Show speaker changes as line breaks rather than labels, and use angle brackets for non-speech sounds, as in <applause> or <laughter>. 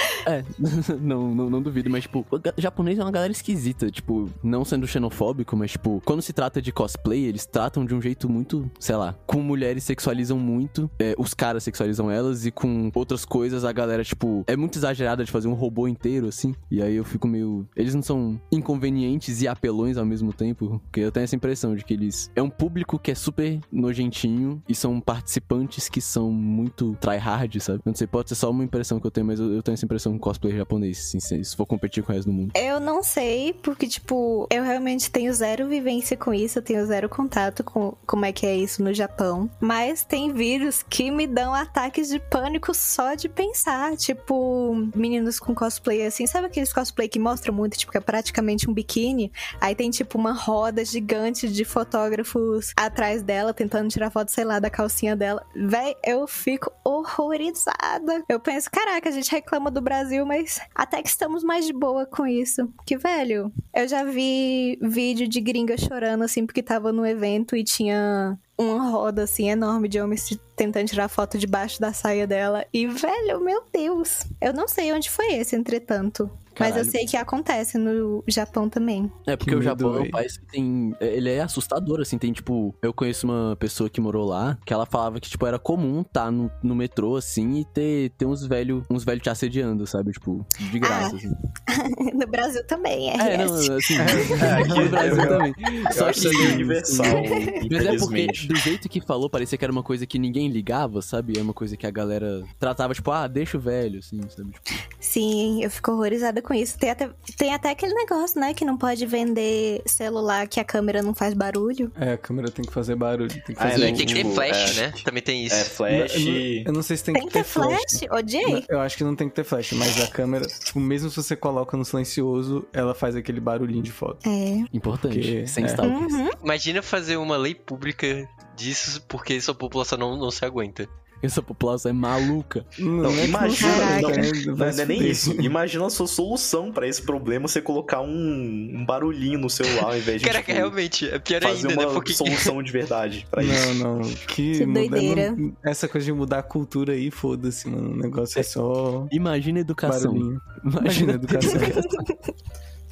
É, <laughs> não, não, não duvido, mas, tipo, o ga- japonês é uma galera esquisita, tipo, não sendo xenofóbico, mas, tipo, quando se trata de cosplay, eles tratam de um jeito muito, sei lá, com mulheres sexualizam muito, é, os caras sexualizam elas, e com outras coisas a galera, tipo, é muito exagerada de fazer um robô inteiro, assim, e aí eu fico meio. Eles não são inconvenientes e apelões ao mesmo tempo, porque eu tenho essa impressão de que eles. É um público que é super nojentinho e são participantes que são muito tryhard, sabe? Não sei, pode ser só uma impressão que eu tenho, mas eu, eu tenho essa impressão com cosplay japonês, assim, se, se for competir com o resto do mundo.
Eu não sei, porque, tipo, eu realmente tenho zero vivência com isso, eu tenho zero contato com como é que é isso no Japão. Mas tem vírus que me dão ataques de pânico só de pensar. Tipo, meninos com cosplay assim, sabe aqueles cosplay que mostram muito, tipo, que é praticamente um biquíni? Aí tem, tipo, uma roda gigante de fotógrafos atrás dela, tentando tirar foto, sei lá, da calcinha dela. Véi, eu fico horrorizada. Eu penso, caraca, a gente reclama do Brasil, mas até que estamos mais de boa com isso. Que, velho, eu já vi vídeo de gringa chorando, assim, porque tava num evento e tinha uma roda, assim, enorme de homens t- tentando tirar foto debaixo da saia dela. E, velho, meu Deus. Eu não sei onde foi esse, entretanto. Mas assim, eu
Caralho.
sei que acontece no Japão também.
É, porque
Que
o
medo,
Japão é um
véi.
país que tem. é, Ele é assustador, assim. Tem, tipo, eu conheço uma pessoa que morou lá, que ela falava que, tipo, era comum tá no, no metrô, assim, e ter, ter uns velhos uns velho te assediando, sabe? Tipo, de graça, assim.
<laughs> No Brasil também, Ah, é.
É,
<laughs>
não, assim.
aqui
no Brasil
eu-
também. assim,
Só que isso é meio universal,
<laughs> Mas é porque,
infelizmente.
do jeito que falou, parecia que era uma coisa que ninguém ligava, sabe? É uma coisa que a galera tratava, tipo, ah, deixa o velho, assim, sabe? Tipo,
Sim, eu fico horrorizada com isso. Tem até, tem até aquele negócio, né, que não pode vender celular que a câmera não faz barulho.
É, a câmera tem que fazer barulho, tem que
Ah,
fazer... um
né,
E tem que ter
tipo,
flash,
é.
né? Também tem isso.
É flash.
Eu não sei se tem,
Tem que ter flash?
Não,
Odiei.
Eu acho que não tem que ter flash, mas a câmera, tipo, mesmo se você coloca no silencioso, ela faz aquele barulhinho de foto.
É.
importante.
Porque-
sem
é.
stalkers.
Uhum.
Imagina fazer uma lei pública disso porque sua população não, não se aguenta.
Essa população é maluca.
Não,
é que
imagina,
não,
não,
né?
Não, não
Vai
é
se
nem
fuder.
isso. Imagina a sua solução pra esse problema você colocar um, um barulhinho no celular ao invés de
Caraca,
tipo,
realmente, é pior
fazer
ainda, né?
uma
Porque
solução de verdade pra isso.
Não, não. Que,
Que
muda-
doideira.
não- essa coisa de mudar a cultura aí, foda-se, mano. O negócio é só
Imagina a educação.
barulhinho.
Imagina
Imagina a educação.